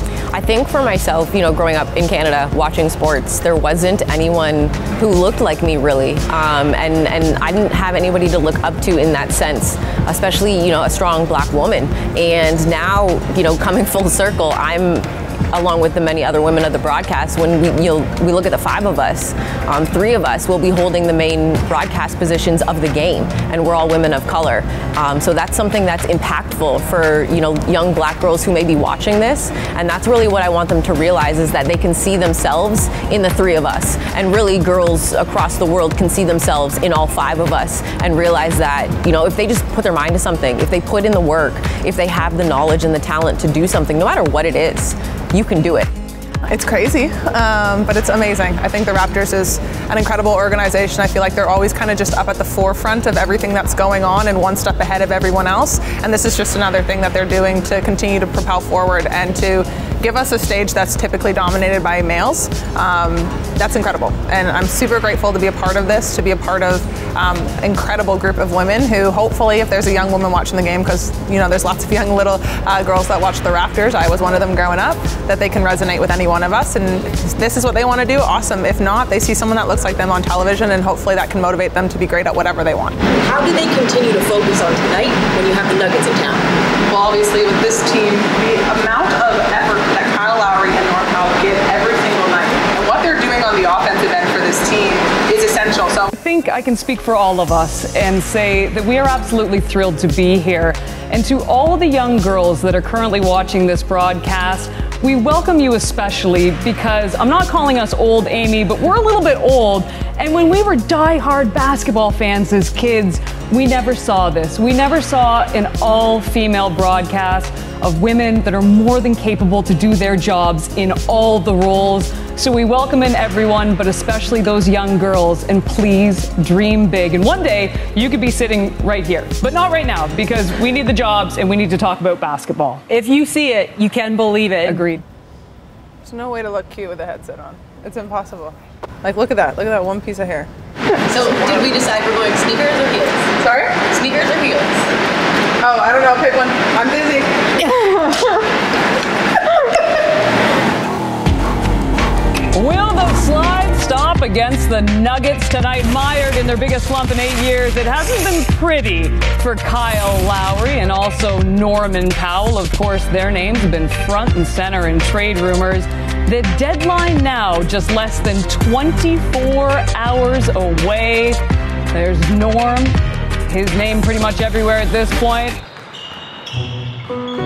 I think for myself, you know, growing up in Canada, watching sports, there wasn't anyone who looked like me really, um, and and I didn't have anybody to look up to in that sense, especially you know a strong black woman. And now, you know, coming full circle, I'm along with the many other women of the broadcast, when we, we look at the five of us, um, three of us will be holding the main broadcast positions of the game, and we're all women of color. Um, so that's something that's impactful for you know young black girls who may be watching this, and that's really what I want them to realize is that they can see themselves in the three of us, and really girls across the world can see themselves in all five of us, and realize that you know if they just put their mind to something, if they put in the work, if they have the knowledge and the talent to do something, no matter what it is, you can do it. It's crazy, um, but it's amazing. I think the Raptors is an incredible organization. I feel like they're always kind of just up at the forefront of everything that's going on and one step ahead of everyone else. And this is just another thing that they're doing to continue to propel forward and to give us a stage that's typically dominated by males. Um, that's incredible. And I'm super grateful to be a part of this, to be a part of um, incredible group of women who hopefully if there's a young woman watching the game, because you know there's lots of young little uh, girls that watch the Raptors, I was one of them growing up, that they can resonate with any one of us. And this is what they want to do, awesome. If not, they see someone that looks like them on television and hopefully that can motivate them to be great at whatever they want. How do they continue to focus on tonight when you have the Nuggets in town? Well, obviously with this team, the amount of effort that Kyle Lowry and Norm Powell give every single night and what they're doing on the offensive end for this team is essential. So I think I can speak for all of us and say that we are absolutely thrilled to be here. And to all the young girls that are currently watching this broadcast, we welcome you especially because I'm not calling us old, Amy, but we're a little bit old. And when we were die-hard basketball fans as kids, we never saw this. We never saw an all female broadcast of women that are more than capable to do their jobs in all the roles. So we welcome in everyone, but especially those young girls. And please dream big. And one day you could be sitting right here, but not right now because we need the jobs and we need to talk about basketball. If you see it, you can believe it. Agreed. There's no way to look cute with a headset on. It's impossible. Like, look at that. Look at that one piece of hair. So, did we decide we're going sneakers or heels? Sorry? Sneakers or heels? Oh, I don't know. Pick one. I'm busy. Will the slide stop against the Nuggets tonight? Mired in their biggest slump in eight years. It hasn't been pretty for Kyle Lowry and also Norman Powell. Of course, their names have been front and center in trade rumors. The deadline now just less than 24 hours away. There's Norm, his name pretty much everywhere at this point.